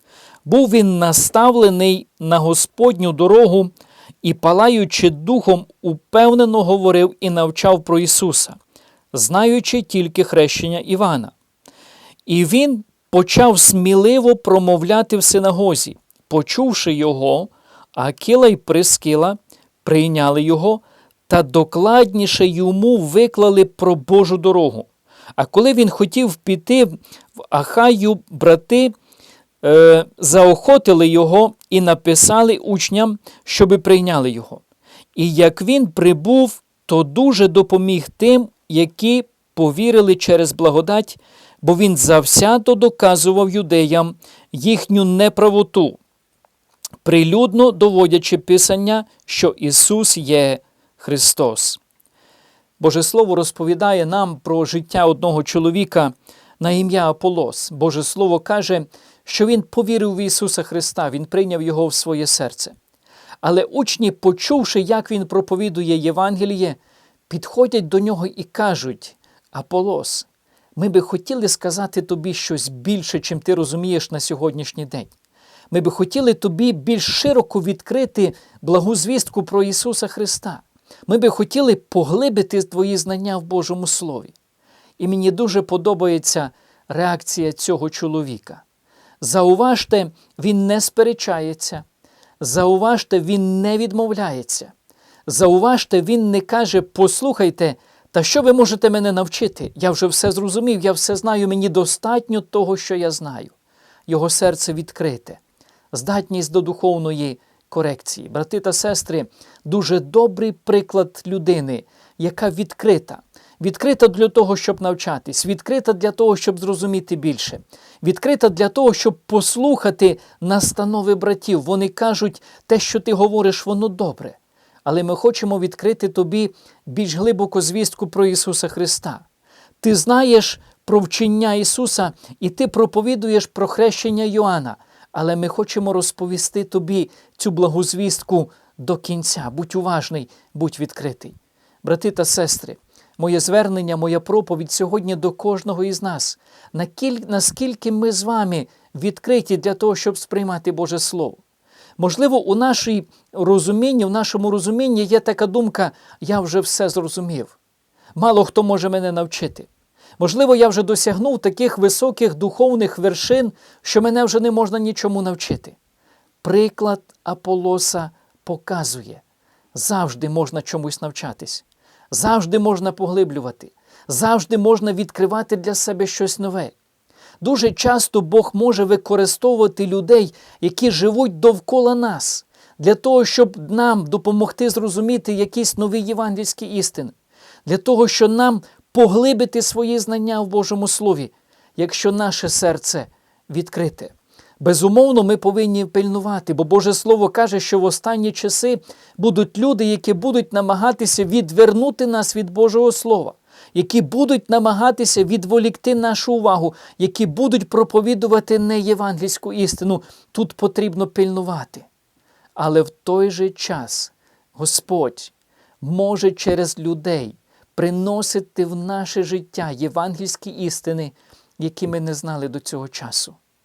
Був він наставлений на Господню дорогу і, палаючи духом, упевнено говорив і навчав про Ісуса, знаючи тільки хрещення Івана. І він почав сміливо промовляти в синагозі. Почувши його, Акіла й Прискіла прийняли його та докладніше йому виклали про Божу дорогу. А коли він хотів піти в Ахаю, брати е, заохотили його і написали учням, щоби прийняли його. І як він прибув, то дуже допоміг тим, які повірили через благодать, бо він завсято доказував юдеям їхню неправоту, прилюдно доводячи Писання, що Ісус є Христос. Боже Слово розповідає нам про життя одного чоловіка на ім'я Аполос. Боже Слово каже, що він повірив в Ісуса Христа, Він прийняв Його в своє серце. Але учні, почувши, як він проповідує Євангеліє, підходять до нього і кажуть: Аполос, ми би хотіли сказати тобі щось більше, чим ти розумієш на сьогоднішній день. Ми би хотіли тобі більш широко відкрити благу звістку про Ісуса Христа. Ми би хотіли поглибити твої знання в Божому Слові. І мені дуже подобається реакція цього чоловіка. Зауважте, він не сперечається. Зауважте, він не відмовляється. Зауважте, він не каже: послухайте, та що ви можете мене навчити? Я вже все зрозумів, я все знаю, мені достатньо того, що я знаю. Його серце відкрите, здатність до духовної корекції. Брати та сестри, дуже добрий приклад людини, яка відкрита. Відкрита для того, щоб навчатись, відкрита для того, щоб зрозуміти більше, відкрита для того, щоб послухати настанови братів. Вони кажуть, те, що ти говориш, воно добре. Але ми хочемо відкрити тобі більш глибоку звістку про Ісуса Христа. Ти знаєш про вчення Ісуса і ти проповідуєш про хрещення Йоанна. Але ми хочемо розповісти тобі цю благу звістку до кінця. Будь уважний, будь відкритий. Брати та сестри, моє звернення, моя проповідь сьогодні до кожного із нас. Наскільки ми з вами відкриті для того, щоб сприймати Боже Слово? Можливо, у нашій розумінні, в нашому розумінні є така думка: я вже все зрозумів. Мало хто може мене навчити. Можливо, я вже досягнув таких високих духовних вершин, що мене вже не можна нічому навчити. Приклад Аполоса показує, завжди можна чомусь навчатись, завжди можна поглиблювати, завжди можна відкривати для себе щось нове. Дуже часто Бог може використовувати людей, які живуть довкола нас, для того, щоб нам допомогти зрозуміти якісь нові євангельські істини, для того, щоб нам поглибити свої знання в Божому Слові, якщо наше серце відкрите. Безумовно, ми повинні пильнувати, бо Боже Слово каже, що в останні часи будуть люди, які будуть намагатися відвернути нас від Божого Слова, які будуть намагатися відволікти нашу увагу, які будуть проповідувати неєвангельську істину. Тут потрібно пильнувати. Але в той же час Господь може через людей приносити в наше життя євангельські істини, які ми не знали до цього часу,